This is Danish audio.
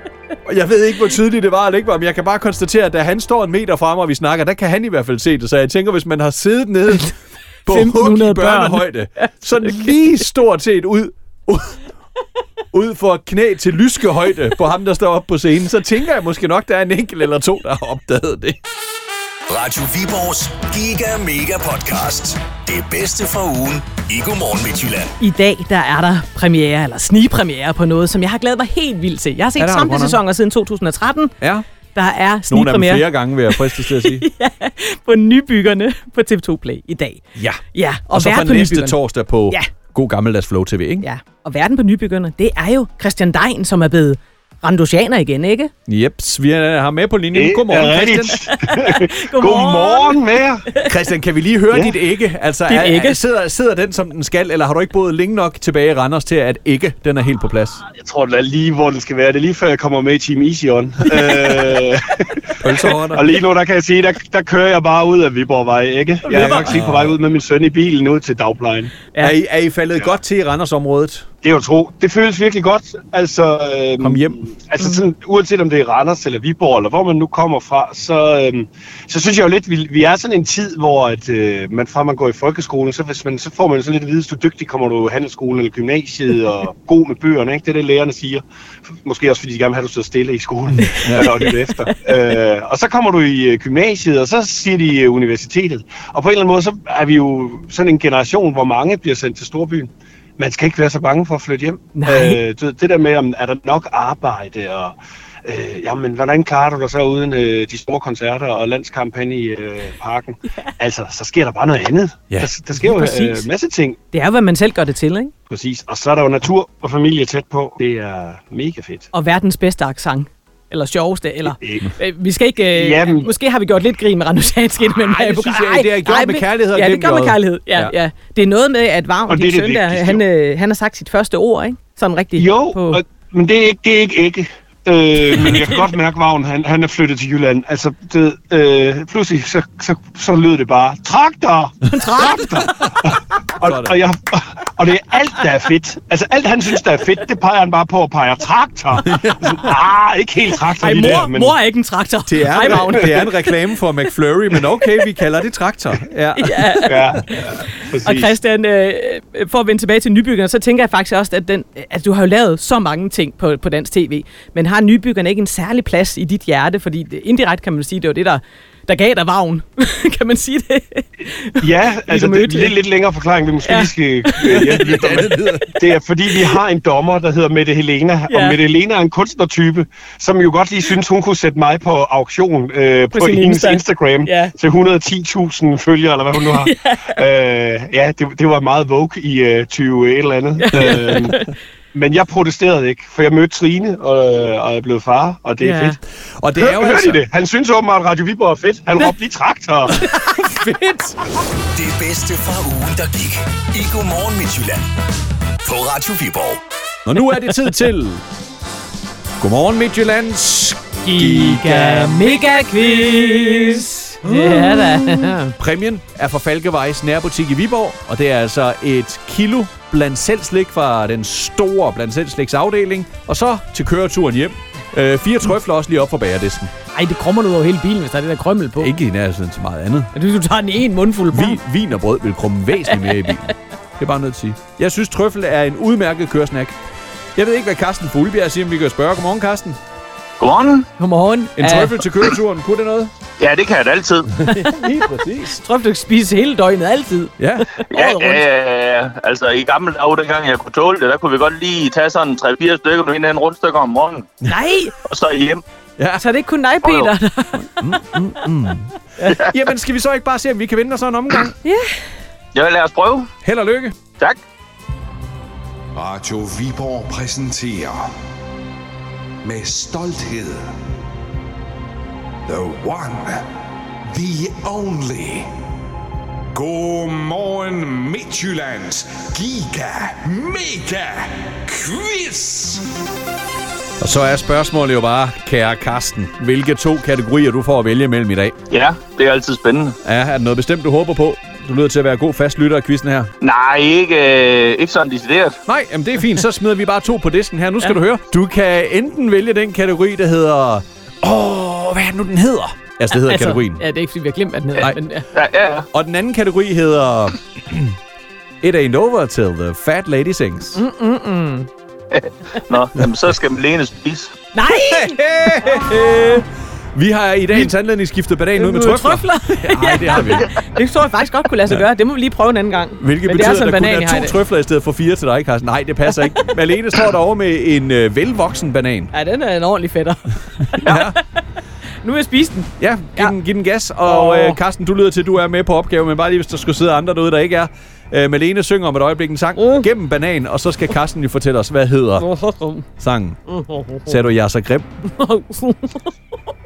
Jeg ved ikke, hvor tydeligt det var eller ikke var, men jeg kan bare konstatere, at da han står en meter frem, og vi snakker, der kan han i hvert fald se det. Så jeg tænker, hvis man har siddet nede på hug i 1500 børn. børnehøjde, sådan lige stort set ud, ud, for knæ til lyske højde på ham, der står oppe på scenen, så tænker jeg måske nok, der er en enkelt eller to, der har opdaget det. Radio Viborgs Giga Mega Podcast. Det bedste fra ugen i Godmorgen Midtjylland. I dag, der er der premiere, eller snigpremiere på noget, som jeg har glædet mig helt vildt til. Jeg har set Er der, samtlige sæsoner siden 2013. Ja. Der er Nogle af dem snigpremiere flere gange, vil jeg fristes til at sige. på Nybyggerne på TV2 Play i dag. Ja. Ja, Og, og, så fra på næste torsdag på Ja. God Gammeldags Flow TV, ikke? Ja, og verden på Nybyggerne, det er jo Christian Dein, som er blevet randosianer igen, ikke? Jeps, vi er her med på linjen. Det Godmorgen, er Christian. rigtigt. Godmorgen med jer. Christian, kan vi lige høre Ja. dit ikke? Altså, Dit er, ikke? Er, sidder, sidder den, som den skal, eller har du ikke boet længe nok tilbage i Randers til, at ikke den er helt på plads? Jeg tror, det er lige, hvor den skal være. Det er lige før, jeg kommer med i Team Ision. øh, Pølsehårder. og lige nu, der kan jeg sige, der, der kører jeg bare ud af Viborgvej, ikke? Jeg er faktisk lige på vej ud med min søn i bilen ud til dagplejen. Ja. Er, I, er I faldet godt til i Randersområdet? Det er jo tro. Det føles virkelig godt. Altså, øhm, Kom hjem. Altså sådan, uanset om det er Randers eller Viborg, eller hvor man nu kommer fra, så, øhm, så synes jeg jo lidt, vi, vi er sådan en tid, hvor at, øh, man fra man går i folkeskolen, så, hvis man, så får man sådan lidt at vide, hvis du er dygtig, kommer du i handelsskolen eller gymnasiet, og god med bøgerne, ikke? Det er det, lærerne siger. Måske også, fordi de gerne vil have, at du sidder stille i skolen, ja. og lytter efter. Øh, og så kommer du i øh, gymnasiet, og så siger de øh, universitetet. Og på en eller anden måde, så er vi jo sådan en generation, hvor mange bliver sendt til storbyen man skal ikke være så bange for at flytte hjem. Nej. Øh, du ved, det der med, om er der nok arbejde, og øh, jamen, hvordan klarer du dig så uden øh, de store koncerter og landskampagne i øh, parken? Altså, så sker der bare noget andet. Ja. Der, der sker jo Lige øh, masse ting. Det er hvad man selv gør det til, ikke? Præcis. Og så er der jo natur og familie tæt på. Det er mega fedt. Og verdens bedste accent. Eller sjoveste, eller... Øh, vi skal ikke... Øh, Jamen. Måske har vi gjort lidt grin med randosiansk indimellem. Ej, her i det synes jeg, det er gjort med men- kærlighed Ja, det gør med kærlighed. Ja, Ja. Det er noget med, at Vagn, Og din det er det søn der, han, øh, han har sagt sit første ord, ikke? Sådan rigtigt. Jo, På... og, men det er ikke, det er ikke ikke. Øh, men jeg kan godt mærke, at Vagn, han, han er flyttet til Jylland. Altså, det, øh, pludselig så, så, så lød det bare, traktor! Traktor! og, og, jeg, og det er alt, der er fedt. Altså, alt han synes, der er fedt, det peger han bare på og peger traktor. Sådan, ah, ikke helt traktor Ej, mor, der, men... mor er ikke en traktor. Det er, Hej, Vagn. det er en reklame for McFlurry, men okay, vi kalder det traktor. Ja. Ja. Ja, præcis. Og Christian, øh, Øh, for at vende tilbage til nybyggerne, så tænker jeg faktisk også, at, den, at du har jo lavet så mange ting på, på dansk tv, men har nybyggerne ikke en særlig plads i dit hjerte? Fordi indirekte kan man sige, det var det, der, der gav dig vagn. kan man sige det? Ja, altså mødte det, er lidt længere forklaring, vi måske Ja. ja. lige skal øh, hjælpe lidt med. Det er fordi, vi har en dommer, der hedder Mette Helena, Ja. og Mette Helena er en kunstnertype, som jo godt lige synes, hun kunne sætte mig på auktion øh, på, på sin hendes Insta. Instagram Ja. til 110.000 følgere, eller hvad hun nu har. øh, ja, det, det var meget vogue i øh, 20 et eller andet. øh, men jeg protesterede ikke, for jeg mødte Trine, og, og er blevet far, og det er Ja. fedt. Og det er jo Hør, altså... det? Han synes åbenbart, at Radio Viborg er fedt. Han råbte lige traktor. Fedt! Det bedste fra ugen, der gik i Godmorgen Midtjylland. På Radio Viborg. Og nu er det tid til... Godmorgen Midtjyllands Giga Mega Quiz. Ja da. Præmien er fra Falkevejs nærbutik i Viborg, og det er altså et kilo blandt selv slik fra den store blandt selv sliks afdeling, og så til køreturen hjem Øh, fire trøfler også lige op for bagerdisken. Ej, det krummer nu over hele bilen, hvis der er det der krømmel på. Ikke i nærheden til meget andet. Men hvis du tager den i en mundfuld på. Vin, vin og brød vil krumme væsentligt mere i bilen. Det er bare nødt til at sige. Jeg synes, trøffel er en udmærket kørsnack. Jeg ved ikke, hvad Carsten Fuglebjerg siger, om vi kan spørge. Godmorgen, Carsten. Godmorgen. Godmorgen. En trøffel til køreturen, kunne det noget? Ja, det kan jeg da altid. Lige præcis. Trøffel, du kan spise hele døgnet altid. Ja. Ja, ja, ja, ja. Altså, i gamle dage, dengang jeg kunne tåle det, der kunne vi godt lige tage sådan 3-4 stykker, du en rundt stykker om morgenen, Nej, og så hjem. Ja. så er det ikke kun dig, Peter. Jamen, skal vi så ikke bare se, om vi kan vinde os en omgang? ja. Ja, lad os prøve. Held og lykke. Tak. Radio Viborg præsenterer med stolthed The One, The Only. Godmorgen Midtjyllands Giga Mega Quiz. Og så er spørgsmålet jo bare, kære Carsten, hvilke to kategorier du får at vælge mellem i dag? Ja, det er altid spændende. Ja, er der noget bestemt, du håber på? Du lyder til at være god fast lytter af quizzen her. Nej, ikke, øh, ikke sådan decideret. Nej, jamen det er fint. Så smider vi bare to på disken her. Nu skal Ja. du høre. Du kan enten vælge den kategori, der hedder... Åh, hvad er det nu, den hedder? Altså, det hedder altså, kategorien. Ja, det er ikke, fordi vi har glemt, hvad den hedder. Nej. Men, ja. Ja, ja, ja. Og den anden kategori hedder... It ain't over till the fat lady sings. Mm. Mm-mm. Nå, jamen, så skal Malene spise. Nej! Vi har i dagens anledning skiftet bananen ud med trøfler. trøfler. Nej, det har vi ikke. det tror jeg faktisk godt kunne lade sig gøre. Det må vi lige prøve en anden gang. Hvilket Men betyder, det er at der kun er to trøfler i stedet for fire til dig, Carsten. Nej, det passer ikke. Malene står derovre med en øh, velvoksen banan. Ja, den er en ordentlig fætter. Ja, Nu vil jeg spise den. ja giv, Ja. Den, giv den gas. Og Åh. øh, Carsten, du lyder til, at du er med på opgaven, men bare lige hvis der skulle sidde andre derude, der ikke er. Øh, Malene synger om et øjeblik en sang Mm. gennem banan, og så skal Carsten jo fortælle os, hvad hedder sangen. Sagde du, jeg er så grim?